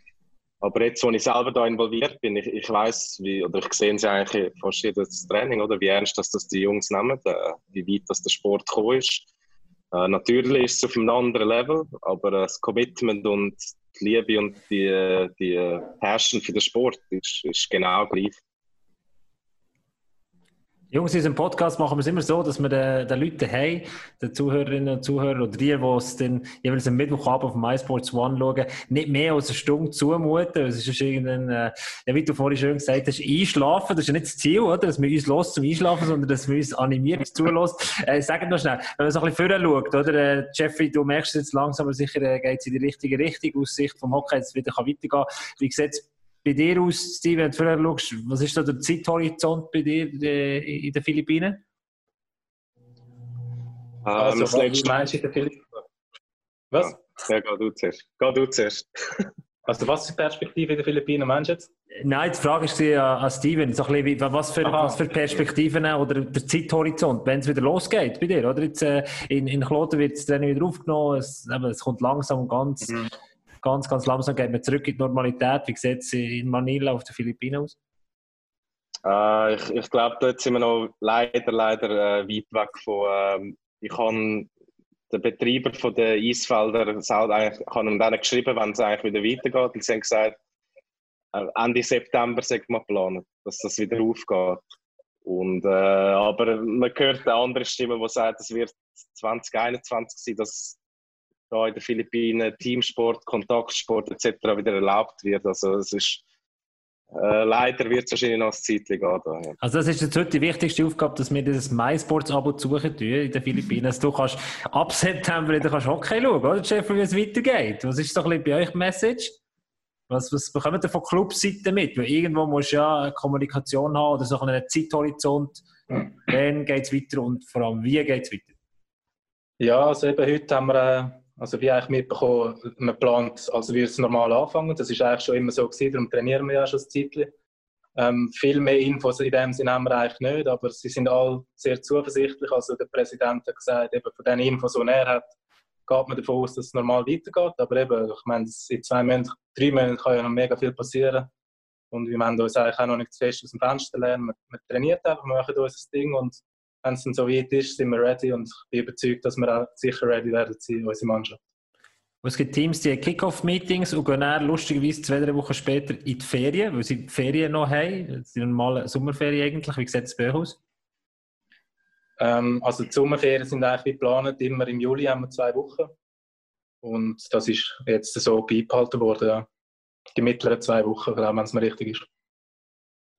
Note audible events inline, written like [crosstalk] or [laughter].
Aber jetzt, wo ich selber da involviert bin, ich, ich weiß, wie, oder ich sehe es eigentlich fast jedes Training, oder wie ernst dass das die Jungs nehmen, äh, wie weit das der Sport gekommen ist. Äh, natürlich ist es auf einem anderen Level, aber äh, das Commitment und die Liebe und die, die Passion für den Sport ist, ist genau gleich. Jungs, in unserem Podcast machen wir es immer so, dass wir den, den Leuten haben, den Zuhörerinnen und Zuhörern oder die, die es dann jeweils am Mittwochabend auf MySports One schauen, nicht mehr als eine Stunde zumuten. Es ist irgendein, äh, ja, wie du vorhin schön gesagt hast, einschlafen. Das ist ja nicht das Ziel, oder? Dass wir uns los zum Einschlafen, sondern dass wir uns animieren, uns zulässt. Äh, sag noch schnell, wenn man so ein bisschen vorher schaut, oder? Äh, Jeffrey, du merkst jetzt langsam, aber sicher äh, geht es in die richtige Richtung, aus Sicht vom Hockey, jetzt wieder kann weitergehen. Wie sieht bei dir aus, Steven, wenn du vorher schaust, was ist da der Zeithorizont bei dir äh, in den Philippinen? Also, Ähm, das was meinst du in den Philippinen? Was? Ja, geh du zuerst. Geh du zuerst. [laughs] Also, was ist die Perspektive in den Philippinen, meinst du jetzt? Nein, die Frage ist die an Steven, so ein bisschen, was, für, Aha. was für Perspektiven oder der Zeithorizont, wenn es wieder losgeht bei dir, oder? Jetzt, äh, in, in Kloten wird es dann wieder aufgenommen, es, eben, es kommt langsam und ganz, Mhm. Ganz, ganz langsam geht man zurück in die Normalität. Wie sieht es in Manila auf den Philippinen aus? Äh, ich ich glaube, dort sind wir noch leider, leider äh, weit weg von. Ähm, ich habe den Betreiber von den Eisfelder eigentlich, ich habe dann geschrieben, wenn es eigentlich wieder weitergeht. Und sie haben gesagt, äh, Ende September sagt man geplant, dass das wieder aufgeht. Und, äh, aber man hört eine andere Stimme, die sagt, es wird 2021 sein, dass da in den Philippinen Teamsport, Kontaktsport etc. wieder erlaubt wird. Also es ist äh, leider wird es wahrscheinlich noch ein Zeitchen gehen. Da, ja. Also das ist jetzt heute die wichtigste Aufgabe, dass wir dieses MySports-Abo suchen tun in den Philippinen. Dass du kannst ab September wieder kannst Hockey schauen, oder Jeffrey, wie es weitergeht. Was ist so ein bisschen bei euch die Message? Was, was bekommt ihr von Clubseiten mit? Weil irgendwo musst du ja eine Kommunikation haben oder so einen Zeithorizont. Wann geht es weiter und vor allem, wie geht es weiter? Ja, also eben heute haben wir, äh, also wie eigentlich mitbekommen, man plant, also wie es normal anfangen. Das ist eigentlich schon immer so gewesen, darum trainieren wir ja schon ein Zeitchen. Ähm, viel mehr Infos in dem Sinne haben wir eigentlich nicht, aber sie sind alle sehr zuversichtlich. Also der Präsident hat gesagt, eben von den Infos, die er hat, geht man davon aus, dass es normal weitergeht. Aber eben, ich meine, in zwei Monaten, drei Monaten kann ja noch mega viel passieren. Und wir wollen uns eigentlich auch noch nicht zu fest aus dem Fenster lernen. Wir, wir trainieren einfach, wir machen unser Ding und wenn es dann so weit ist, sind wir ready und ich bin überzeugt, dass wir auch sicher ready werden sein, unsere Mannschaft. Es gibt Teams, die haben Kick-Off-Meetings und gehen dann lustigerweise zwei, drei Wochen später in die Ferien, weil sie die Ferien noch haben. Die normale Sommerferien eigentlich. Wie sieht es bei euch aus? Ähm, also die Sommerferien sind eigentlich wie geplant, immer im Juli haben wir zwei Wochen. Und das ist jetzt so beibehalten worden, ja. Die mittleren zwei Wochen, glaube ich, wenn es mir richtig ist.